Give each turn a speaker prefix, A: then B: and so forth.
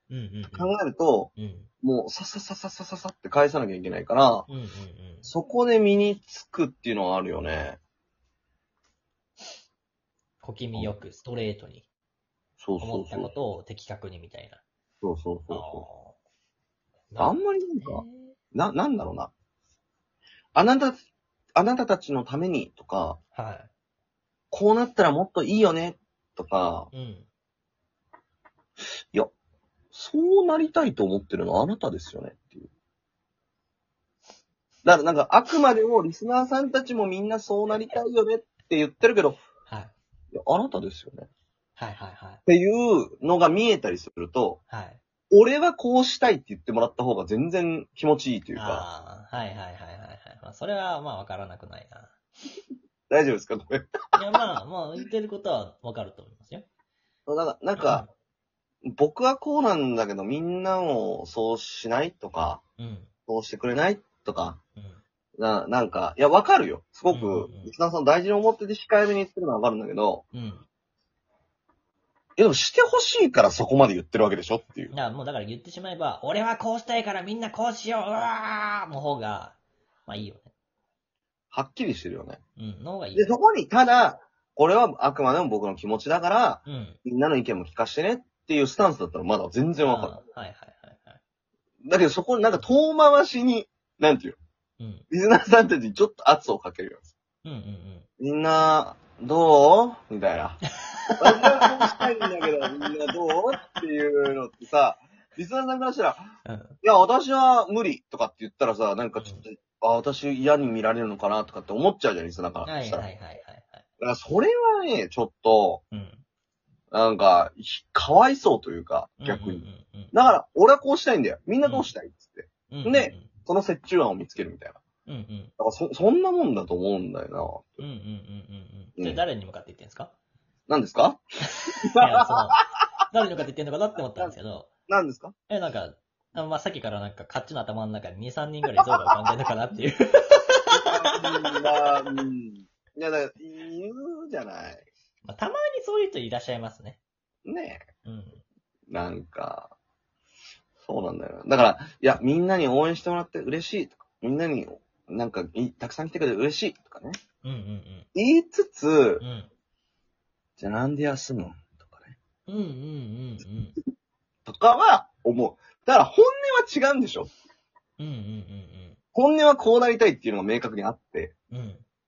A: い。うんうんうん。
B: 考えると、
A: うん。
B: もう、さささささささって返さなきゃいけないから、
A: うんうんうん。
B: そこで身につくっていうのはあるよね。
A: 小気味よく、ストレートに、
B: そうそ
A: 思
B: う
A: った
B: そう
A: こ。とを的確にみたいな。
B: そうそうそうそう。
A: あー
B: あんまりなん
A: なるほど、
B: か
A: ね
B: な、なんだろうな。あなた、あなたたちのためにとか、
A: は
B: こうなったらもっといいよねとか、
A: い。うん。
B: そうなりたいと思ってるのはあなたですよねっていう。だからなんか、あくまでもリスナーさんたちもみんなそうなりたいよねって言ってるけど、
A: はい。
B: いやあなたですよね。っ
A: はいはいはい。
B: ていうのが見えたりすると、
A: はい。
B: 俺はこうしたいって言ってもらった方が全然気持ちいいというか、
A: ああ、はいはいはいはいはい。まあ、それはまあわからなくないな。
B: 大丈夫ですかこれ。
A: いやまあ、まあ言ってることはわかると思いますよ。
B: なんか、なんか、僕はこうなんだけど、みんなをそうしないとか、
A: うん、
B: そうしてくれないとか、
A: うん。
B: な、なんか、いや、わかるよ。す
A: う
B: ご
A: ん
B: く
A: うんうん、
B: リスナーさん大事に思ってて控えめに言ってるのはわかるんだけど、
A: うん。うん。
B: いや、でもしてほしいからそこまで言ってるわけでしょっていう
A: い。や、もうだから言ってしまえば、俺はこうしたいからみんなこうしよう、うわーの方が、まあいいよね。
B: はっきりしてるよね。
A: うん、の方がいいよ
B: で、そこに、ただ、これはあくまでも僕の気持ちだから、
A: うん。
B: みんなの意見も聞かしてねっていうスタンスだったらまだ全然わかる。
A: あーはいはいはいはい。
B: だけどそこになんか遠回しに、なんていう
A: うん。
B: の、リスナーさんたちにちょっと圧をかけるよ。
A: うんうんうん。
B: みんな、どうみたいな。私はこうしたいんだけど、みんなどうっていうのってさ、リスナーさんからしたら、
A: うん。
B: いや、私は無理とかって言ったらさ、なんかちょっと、あ、私嫌に見られるのかなとかって思っちゃうじゃん、リスナーから。
A: はいはい
B: した
A: はい
B: ら
A: はいはい。
B: だからそれはね、ちょっと、
A: うん。
B: なんか、ひかわいそうというか、逆に。
A: に
B: だから、俺はこうしたいんだよ。みんなどうしたいっつって。
A: ら
B: ね、その折衷案を見つけるみたいな。
A: うんうん。
B: だからそ、そんなもんだと思うんだよ
A: うんうんうんうんうん。
B: うん
A: で、誰に向かって言ってんです か
B: な。何ですか
A: いや、その、誰に向かって言ってんのかなって思ったんですけど、
B: 何ですか
A: え、なんか、あまあ、さっきからなんか、カッチの頭の中に2、3人ぐらい像が浮かんでるのかなっていう。
B: まあ、うん。いや、だから、言うじゃない。
A: まあ、たまにそういう人いらっしゃいますね。
B: ね
A: うん。
B: え。なんか、そうなんだよな。だから、いや、みんなに応援してもらって嬉しいとか、みんなに、なんか、いたくさん来てくれて嬉しいとかね。
A: うんうん
B: 言いつつ
A: うん。う、ん。
B: じゃあなんで休むのとかね。
A: うんうんうんうん。
B: とかは思う。だから、本音は違うんでしょ
A: うんうん
B: 本音はこうなりたいっていうのが明確にあって、
A: うんうん。うん。